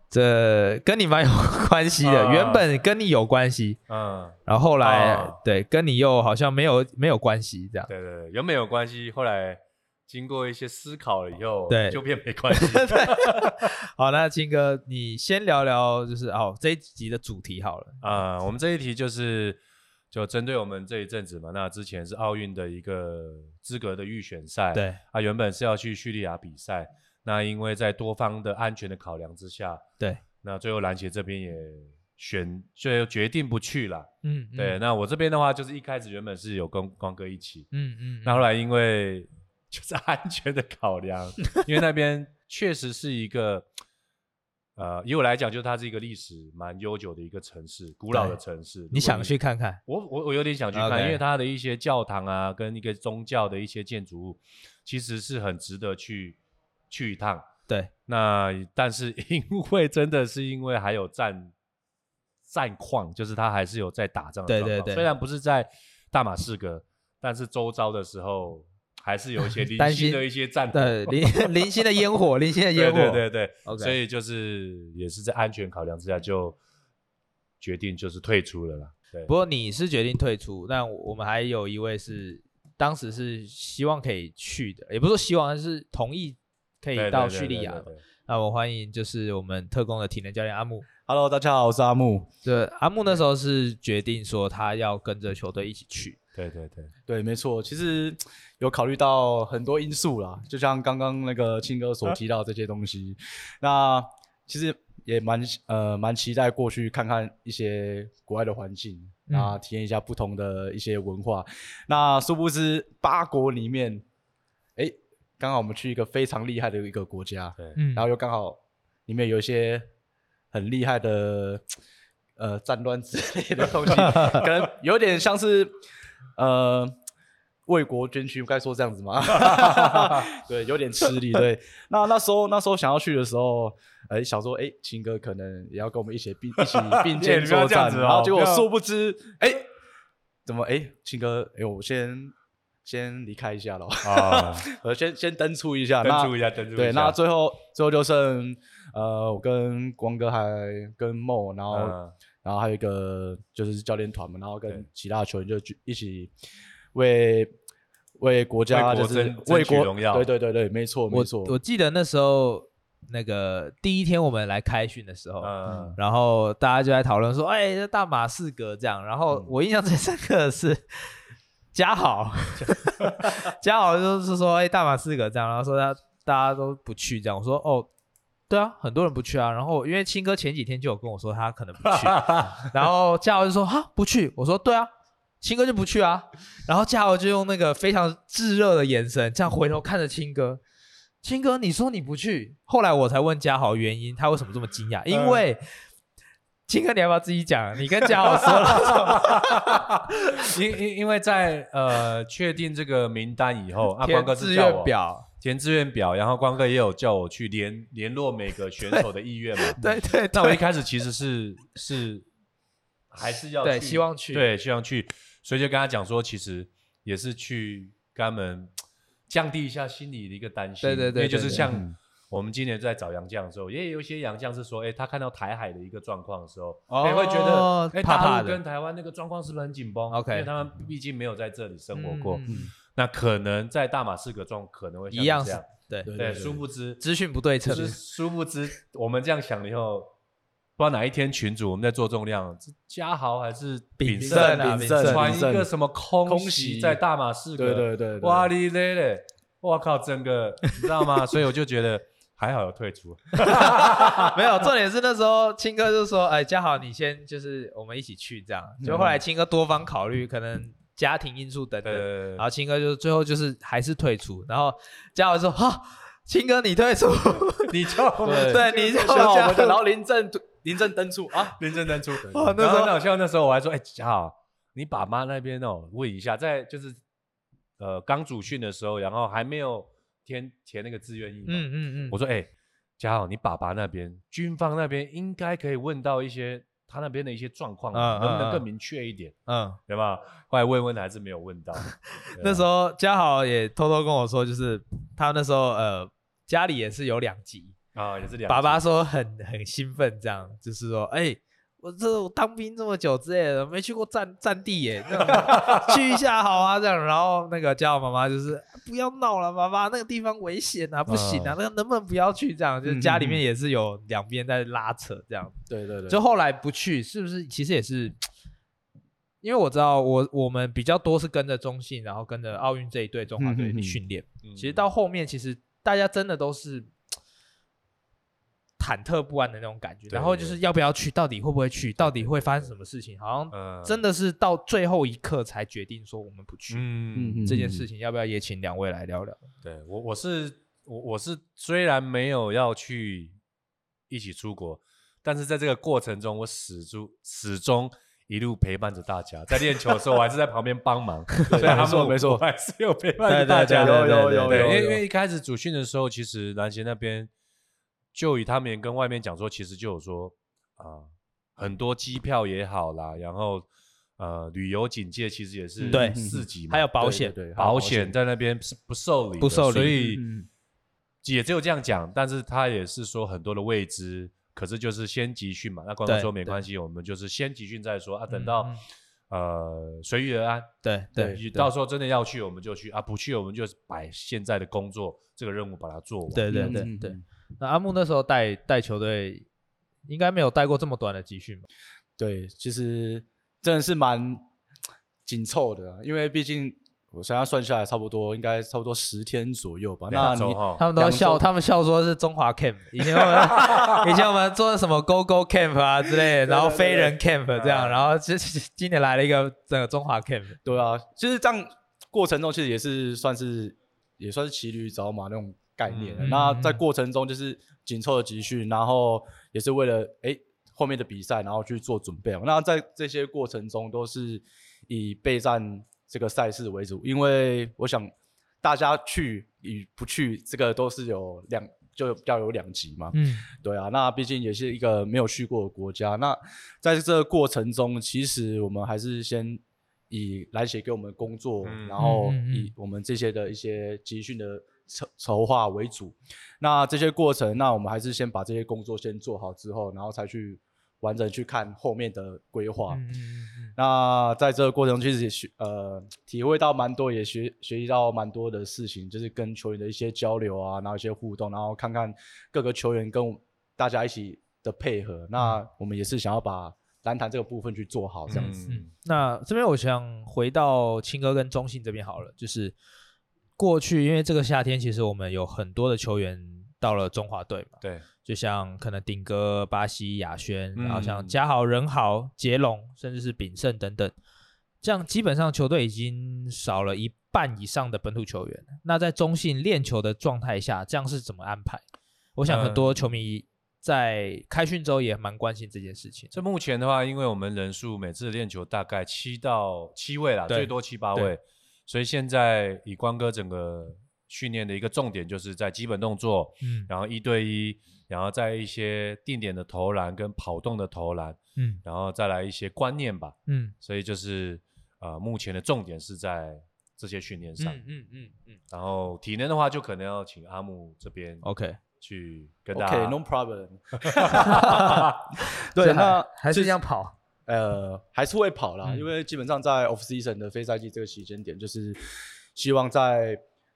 这跟你蛮有关系的。啊原本跟你有关系，嗯，然后后来、啊对跟你又好像没有没有关系这样。对对对，原本有关系，后来经过一些思考了以后，对就变没关 系。好，那青哥，你先聊聊就是哦这一集的主题好了。啊、我们这一题就是就针对我们这一阵子嘛，那之前是奥运的一个资格的预选赛，，对，啊，原本是要去叙利亚比赛，那因为在多方的安全的考量之下，对，那最后篮协这边也选，最后决定不去了。嗯，嗯对，，那我这边的话就是一开始原本是有跟光哥一起，嗯嗯，那后来因为就是安全的考量，因为 那边确实是一个，呃，以我来讲，就是它是一个历史蛮悠久的一个城市，古老的对城市。如你果想去？看看？我我我有点想去看 OK 因为它的一些教堂啊，跟一个宗教的一些建筑物，其实是很值得去去一趟。对，那但是 因为真的是因为还有战战况，就是他还是有在打仗的对状况，对对虽然不是在大马士革，但是周遭的时候还是有一些 担零心星的一些战火，对，零 零星的烟火，零星的烟对火，对对对 OK 所以就是也是在安全考量之下就决定就是退出了啦。对，不过你是决定退出，但我我们还有一位是当时是希望可以去的，也不是说希望，是同意可对以对到叙对对利亚对的。对那我欢迎就是我们特工的体能教练阿木。 Hello，大家好，我是阿木。对，阿木那时候是决定说他要跟着球队一起去。对对对，对，没错，其实有考虑到很多因素啦，就像刚刚那个庆哥所提到这些东西，那其实也蛮呃蛮期待过去看看一些国外的环境，嗯那体验一下不同的一些文化。那殊不知八国里面，哎，刚好我们去一个非常厉害的一个国家，对嗯然后又刚好里面有一些很厉害的呃战乱之类 的东西，可能有点像是呃为国捐躯，该说这样子吗？ 对，有点吃力。对， 那那时候那时候想要去的时候。哎，想说，哎，秦哥可能也要跟我们一起并一 起并肩你不要作这样战，子哦然后结不果要殊不知，哎，怎么，哎，秦哥，哎，我先先离开一下咯， 啊，我先先登出一下，登那出一下，登出一下。对，那最后最后就剩呃，我跟光哥还跟梦，然后、嗯然后还有一个就是教练团嘛，然后跟对其他球员就去一起为为国家为国就是争为争取国荣耀对对对对，没错没我错，我记得那时候那个第一天我们来开训的时候，嗯，然后大家就在讨论说，哎、这大马士革这样。然后嗯我印象最深刻的是嘉豪，嘉豪就是说，哎、大马士革这样，然后说他大家都不去这样。我说，哦，对啊，很多人不去啊。然后因为青哥前几天就有跟我说他可能不去，然后嘉豪就说，哈，不去。我说，对啊。青哥就不去啊，然后嘉豪就用那个非常炙热的眼神，这样回头看着青哥，青哥，你说你不去，后来我才问嘉豪原因，他为什么这么惊讶？因为、青哥，你要不要自己讲？你跟嘉豪说 了什么？因因因为在呃确定这个名单以后，啊，光填哥志是叫愿我表，填志愿表，然后光哥也有叫我去联联络每个选手的意愿嘛。 对对嗯那我一对开始其实是是还是要对，去希望去，对希望去，所以就跟他讲说，其实也是去跟他们降低一下心里的一个担心。对对对因为就是对对像我们今年在找杨绛的时候，也有一些杨绛是说，哎，他看到台海的一个状况的时候，哦哎，会觉得哎，怕怕大陆的跟台湾那个状况是不是很紧绷 OK 因为他们毕竟没有在这里生嗯，活过，嗯那可能在大马士革状可能会像一样这样是。对，对对，殊不知资讯不对就称， 是殊不知，我们这样想了以后，不知道哪一天群主我们在做重量，是嘉豪还是秉胜胜啊啊，秉秉胜胜，传一个什么空空袭袭在大马士革，对对对对哇哩嘞嘞，我靠，整个你知道吗？所以我就觉得还好有退出，没有，重点是那时候青哥就说，哎，嘉豪，你先就是我们一起去这样。嗯就后来青哥多方考虑，可能家庭因素等等，呃然，后青哥就最后就是还是退出，然后嘉豪说哈，青哥 你退出，你叫我们 对对，你就幸好我加们的，然入。后林正林正登出啊，认真登出。哦那时然候后很好笑，那时候我还说，哎，嘉豪，你爸妈那边哦问一下，在就是呃刚主训的时候，然后还没有填填那个志愿意嘛，嗯嗯嗯，我说哎，嘉、豪，你爸爸那边军方那边应该可以问到一些他那边的一些状况吧，嗯能不嗯能更嗯明确一点，嗯，，对吧？后来问问还是没有问到那时候候嘉豪也偷偷跟我说，就是他那时候呃家里也是有两级，啊也是两爸集爸说很很兴奋，这样就是说，哎、我这我当兵这么久之类的，没去过战战地 耶，那种去一下好啊这样。然后那个叫我妈妈就是不要闹了，妈妈那个地方危险啊，不行嗯啊，那个能不能不要去这样？就是家里面也是有两边在拉扯这样。对对对，就后来不去，是不是其实也是？因为我知道我我们比较多是跟着中信，然后跟着奥运这一队中华队嗯嗯嗯训练。嗯其实到后面，其实大家真的都是忐忑不安的那种感觉，对然后就对是要不要去，到底会不会去，到底会发生什么事情，好嗯像呃真的是到最后一刻才决定说我们不去嗯嗯这件事情，要不要也请两位来聊聊？对我，我是我我是虽然没有要去一起出国，但是在这个过程中，我始终始终一路陪伴着大家。在练球的时候，我还是在旁边帮忙，所以对他没们错没错我还是有陪伴着对对大家。对对对对，因为有因为一开始主训的时候，其实南协那边就以他们也跟外面讲说，其实就有说啊、很多机票也好啦，然后呃旅游警戒其实也是对四级嘛，还有保险，对对保险在那边是不受理的，不受理所以嗯也只有这样讲。但是他也是说很多的未知，可是就是先集训嘛。那官方对说没关系，我们就是先集训再说啊，等嗯到嗯呃随遇而安，对对你到时候真的要去我们就去啊，不去我们就把现在的工作这个任务把它做完。对对对嗯嗯对嗯。那阿木那时候带带球队，应该没有带过这么短的集训吧？对，其实真的是蛮紧凑的啊，因为毕竟我现在算下来差不多应该差不多十天左右吧。那两你周哈，他们都两笑，周他们笑说是中华 camp。以前我们以前我们做什么 Go Go camp 啊之类的，然后对对飞人 camp 啊这样，嗯然后这这今年来了一个整个中华 camp。对啊，其实这样过程中其实也是算是也算是骑驴找马那种概念啊。嗯那在过程中就是紧凑的集训，然后也是为了哎后面的比赛，然后去做准备嘛。那在这些过程中都是以备战这个赛事为主，因为我想大家去与不去，这个都是有两就要有两级嘛。嗯，对啊，那毕竟也是一个没有去过的国家。那在这个过程中，其实我们还是先以篮协给我们的工作，嗯然后嗯嗯嗯以我们这些的一些集训的筹筹划为主。那这些过程，那我们还是先把这些工作先做好之后，然后才去完整去看后面的规划。嗯嗯嗯那在这个过程中，其实也学呃体会到蛮多，也学学习到蛮多的事情，就是跟球员的一些交流啊，然后一些互动，然后看看各个球员跟我大家一起的配合。那我们也是想要把篮坛这个部分去做好，这样子。嗯嗯那这边我想回到青哥跟中信这边好了，就是过去因为这个夏天其实我们有很多的球员到了中华队嘛，对，就像可能顶哥、巴西、亚轩，嗯然后像嘉豪、仁豪、杰龙，甚至是炳胜等等，这样基本上球队已经少了一半以上的本土球员。那在中信练球的状态下，这样是怎么安排？我想很多球迷在开训之后也蛮关心这件事情。这目前的话，因为我们人数每次练球大概七到七位啦，对最多七八对位，所以现在以光哥整个训练的一个重点就是在基本动作，嗯然后一对一，然后在一些定点的投篮跟跑动的投篮，嗯然后再来一些观念吧。嗯所以就是呃，目前的重点是在这些训练上，嗯嗯嗯嗯然后体能的话，就可能要请阿木这边，OK，去跟大家 OK，no、problem。所 对，以那还啊 是这样跑。呃，还是会跑啦，嗯因为基本上在 off season 的非赛季这个时间点，就是希望在